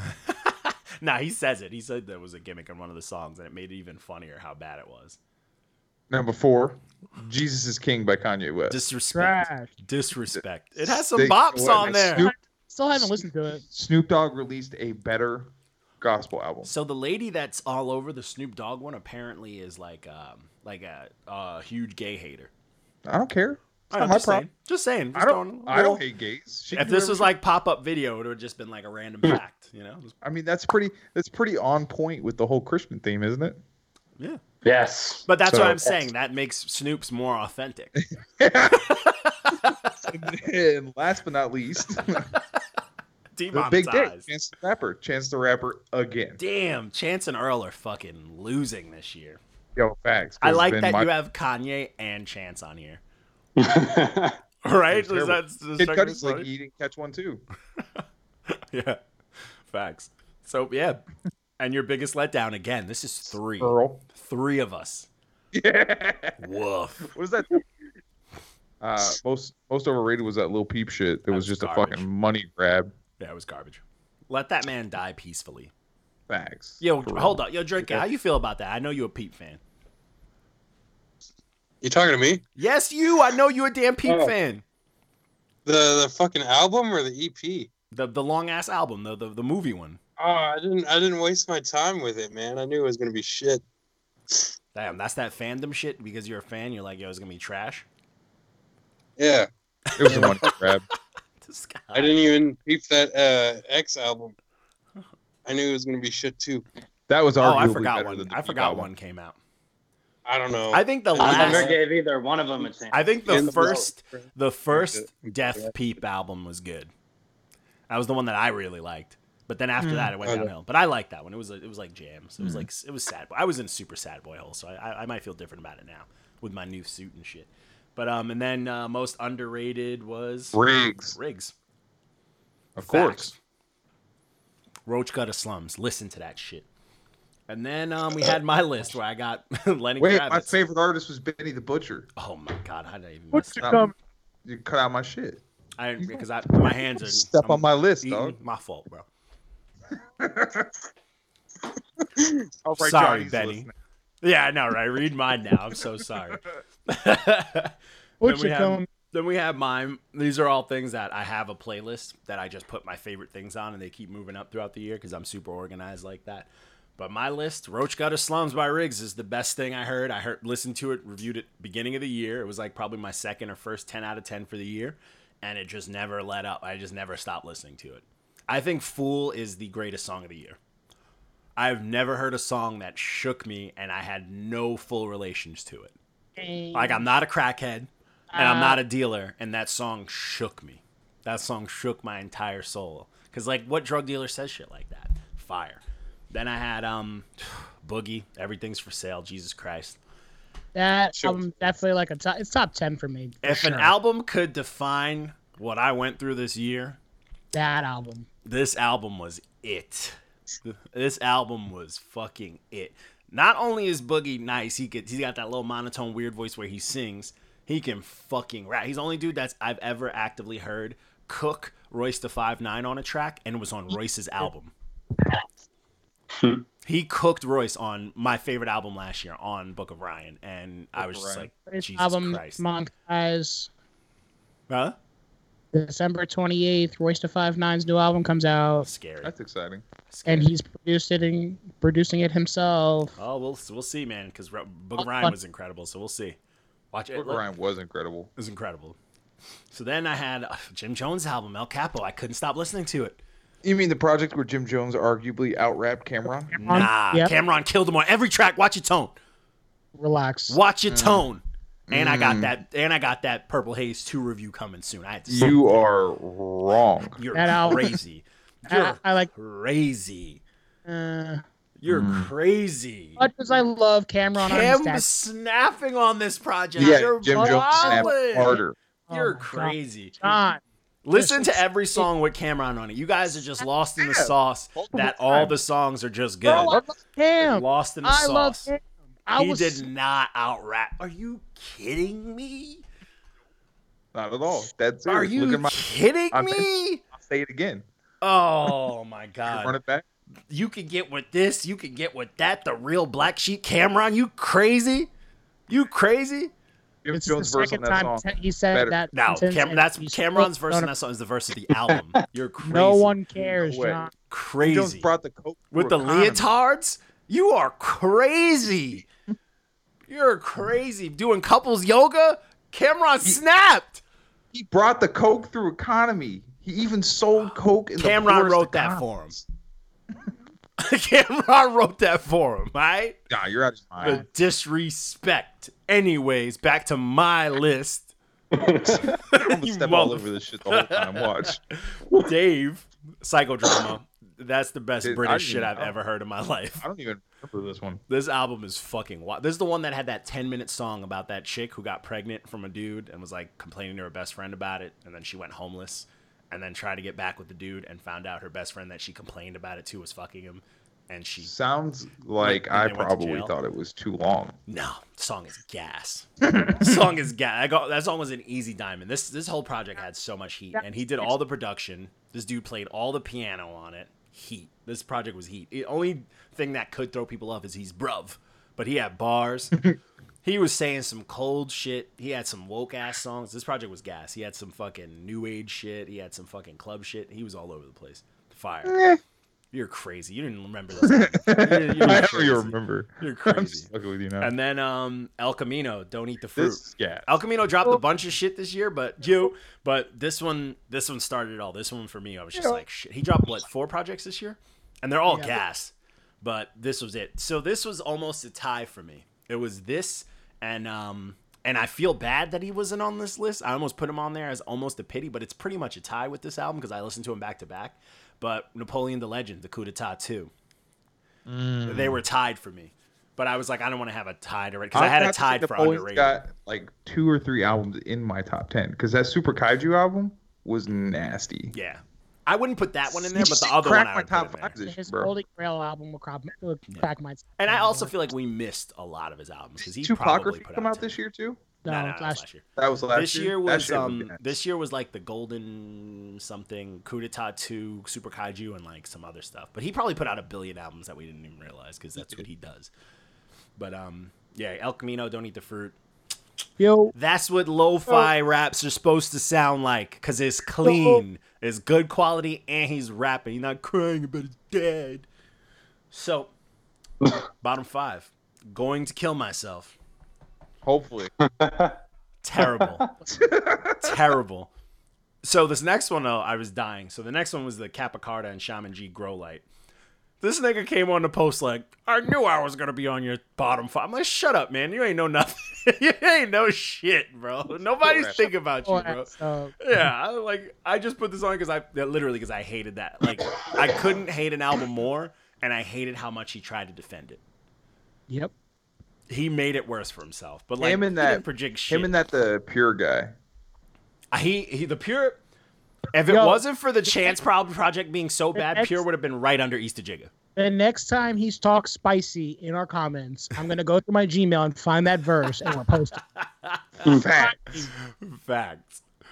nah, he says it. He said that was a gimmick on one of the songs, and it made it even funnier how bad it was. Number four, Jesus is King by Kanye West. Disrespect. Trash. Disrespect. It has some They- bops what, on there. Snoop, Still haven't listened to it. Snoop Dogg released a better gospel album. So the lady that's all over the Snoop Dogg one apparently is like um like a, a huge gay hater. I don't care. All right, I'm my just saying. problem. Just saying. Just I don't. throwing a I little- don't hate gays. She If can this do was whatever like pop up video, it would have just been like a random Hmm. fact, you know? she- I mean, that's pretty. That's pretty on point with the whole Christian theme, isn't it? Yes. But that's So- what I'm saying. That makes Snoop's more authentic. and last but not least, the big dick, Demonetized. Chance the Rapper, Chance the Rapper again. Damn, Chance and Earl are fucking losing this year. Yo, facts. I 'cause like then that my- you have Kanye and Chance on here. Yes. Right? It's terrible. Is that is that Kid fucking Cudi's like funny? he didn't catch one too. Yeah. Facts. So yeah. And your biggest letdown again. This is three. Earl. Three of us. Yeah. Woof. What is that? Uh, most most overrated was that little peep shit. That was was just a garbage. fucking money grab. Yeah, it was garbage. Let that man die peacefully. Facts. Yo, hold up. Yo, Drake, how you feel about that? I know you're a Peep fan. You talking to me? Yes, you. I know you're a damn Peep Oh. fan. The the fucking album or the E EP? The the long ass album, the, the the movie one. Oh, I didn't I didn't waste my time with it, man. I knew it was gonna be shit. Damn, that's that fandom shit. Because you're a fan, you're like, yo, it's gonna be trash. Yeah. It was a money grab. This guy. I didn't even peep that uh X album. I knew it was gonna be shit too. That was Oh, arguably I forgot better one. than the I Peep forgot album. one came out. I don't know. I think the I never last. gave either one of them a chance. I think In the the first, the first Yeah. Death Peep album was good. That was the one that I really liked. But then after that, it went Okay. downhill. But I liked that one. It was it was like jams. It was like it was sad. boy. I was in a super sad boy hole, so I, I I might feel different about it now with my new suit and shit. But um, and then uh, most underrated was Riggs. Riggs. Of Facts. course. Roach Gutter Slums. Listen to that shit. And then um, we had my list where I got Lenny Uh, Wait, my Kravitz. favorite artist was Benny the Butcher. oh my god, how did I even miss What's that? your comment? You cut out my shit. I because I my hands are Step I'm E on my list, eating. dog. My fault, bro. Oh, sorry, Benny. Yeah, I know, right? Read mine now. I'm so sorry. What's we your have- comment? then we have mine. These are all things that I have a playlist that I just put my favorite things on, and they keep moving up throughout the year because I'm super organized like that. But my list, Roach Gutter Slums by Riggs, is the best thing I heard. I heard, listened to it, reviewed it beginning of the year. It was like probably my second or first 10 out of 10 for the year, and it just never let up. I just never stopped listening to it. I think Fool is the greatest song of the year. I've never heard a song that shook me, and I had no full relations to it. Like I'm not a crackhead and I'm not a dealer, and that song shook me. That song shook my entire soul. Cause like what drug dealer says shit like that? Fire. Then I had um Boogie, Everything's for Sale, Jesus Christ. That album definitely like a top. It's top ten for me. for If an sure. album could define what I went through this year, that album. this album was it. This album was fucking it. Not only is Boogie nice, he could, he's got that little monotone weird voice where he sings. He can fucking rap. He's the only dude that's I've ever actively heard cook Royce the Five Nine on a track, and it was on Royce's album. he cooked Royce on my favorite album last year on Book of Ryan, and I was just Ryan. like, His Jesus album Christ, Monk Eyes. huh? December twenty eighth. Royce to Five Nine's new album comes out, Scary. That's exciting. Scary. and he's producing producing it himself. Oh, we'll we'll see, man. Because Book of Oh, Ryan fuck. was incredible, so we'll see. Watch it. Rick It Ryan was incredible. was incredible. So then I had uh, Jim Jones' album El Capo. I couldn't stop listening to it. You mean the project where Jim Jones arguably outrapped Cameron? Um, Nah, yeah. Cameron killed him on every track. Watch your tone. Relax. Watch Mm. your tone. And I got that. And I got that Purple Haze two review coming soon. I had to. You are wrong. you're That album- crazy. I, You're I like. crazy. Uh, You're Mm. crazy. much as I love Cameron Cam on was snapping on this project. Yeah, You're Jim Jones snapped balling. harder. Oh, You're crazy. John, Listen to every song with Cameron on it. You guys are just lost in the sauce that all the songs are just good. Bro, I love Cam. Lost in the I love sauce. Cam. I He was did not out rap. Are you kidding me? Not at all. That's Are serious. Look you at my. kidding I'm- me? I'll say it again. Oh my Run god. it back. You can get with this, you can get with that, the real black sheep Cameron. You crazy? You crazy? Jim It's the Jones verse on second that time song. te- he said better. that. No, sentence Cam- and that's he's Cameron's still- verse on no, that song is the verse of the album. You're crazy. No one cares, No way. John. Jim crazy. Jones brought the coke with the through economy. leotards? You are crazy. You're crazy. Doing couples yoga? Cameron snapped. He brought the coke through economy. He even sold coke in the Cameron poorest wrote that economies. for him. Cameron wrote that for him, right? Nah, you're out of your mind. The disrespect. Anyways, back to my list. I'm gonna You step all over this shit the whole time. Watch. Dave, psychodrama. That's the best Dude, I British didn't shit even I've know. ever heard in my life. I don't even remember this one. This album is fucking wild. This is the one that had that 10 minute song about that chick who got pregnant from a dude and was like complaining to her best friend about it. And then she went homeless and then tried to get back with the dude and found out her best friend that she complained about it to was fucking him. And she, Sounds like When I they went to probably jail. thought it was too long. no, the song is gas. The song is gas. I got, that song was an easy diamond. This, this whole project had so much heat. And he did all the production. This dude played all the piano on it. Heat. This project was heat. The only thing that could throw people off is he's bruv. But he had bars. he was saying some cold shit. He had some woke ass songs. This project was gas. He had some fucking new age shit. He had some fucking club shit. He was all over the place. Fire. You're crazy. You didn't remember this. You're, I you're don't crazy. even remember. You're I'm crazy. stuck with you now. And then um, El Camino, don't eat the fruit. this yeah. El Camino dropped a bunch of shit this year, but you, but this one, this one started it all. This one for me, I was just like, shit. He dropped what four projects this year, and they're all gas, but this was it. So this was almost a tie for me. It was this, and um, and I feel bad that he wasn't on this list. I almost put him on there as almost a pity, but it's pretty much a tie with this album because I listened to him back to back. But Napoleon the Legend, the Coup d'Etat too, they Mm. were tied for me. But I was like, I don't want to have a tie to because I I'm had a not tied saying for Napoleon's underrated. Got like two or three albums in my top ten because that Super Kaiju album was nasty. Yeah. I wouldn't put that one in there, You but the should other crack one I my would top put in there. fives this His year, bro. Holy Grail album will crack, will crack my. And I also feel like we missed a lot of his albums because he Did probably Tupography put come out out this year too? no, No, no, last last year. That was last this year year. That was shit um gas. this year was like the golden something coup d'etat 2 super kaiju and like some other stuff but he probably put out a billion albums that we didn't even realize because that's what he does but um yeah el camino don't eat the fruit Yo, that's what lo-fi raps are supposed to sound like because it's clean it's good quality and he's rapping he's not crying about his dad so bottom five going to kill myself Hopefully, terrible terrible so this next one though i was dying so the next one was the capicarda and shaman g grow light this nigga came on the post like i knew i was gonna be on your bottom five i'm like shut up man you ain't know nothing you ain't know shit bro nobody's Correct. thinking about you boy, bro so yeah, I, like I just put this on because I that- literally because I hated that. Like I couldn't hate an album more, and I hated how much he tried to defend it. yep. He made it worse for himself. But like Him and he didn't that- project shit. him and that the pure guy. he he the pure. If it Yo. wasn't for the Chance Problem project being so bad, Ex- Pure would have been right under Easter Jigga. The next time he's talk spicy in our comments, I'm gonna go through my Gmail and find that verse and we'll post it. Facts. Facts.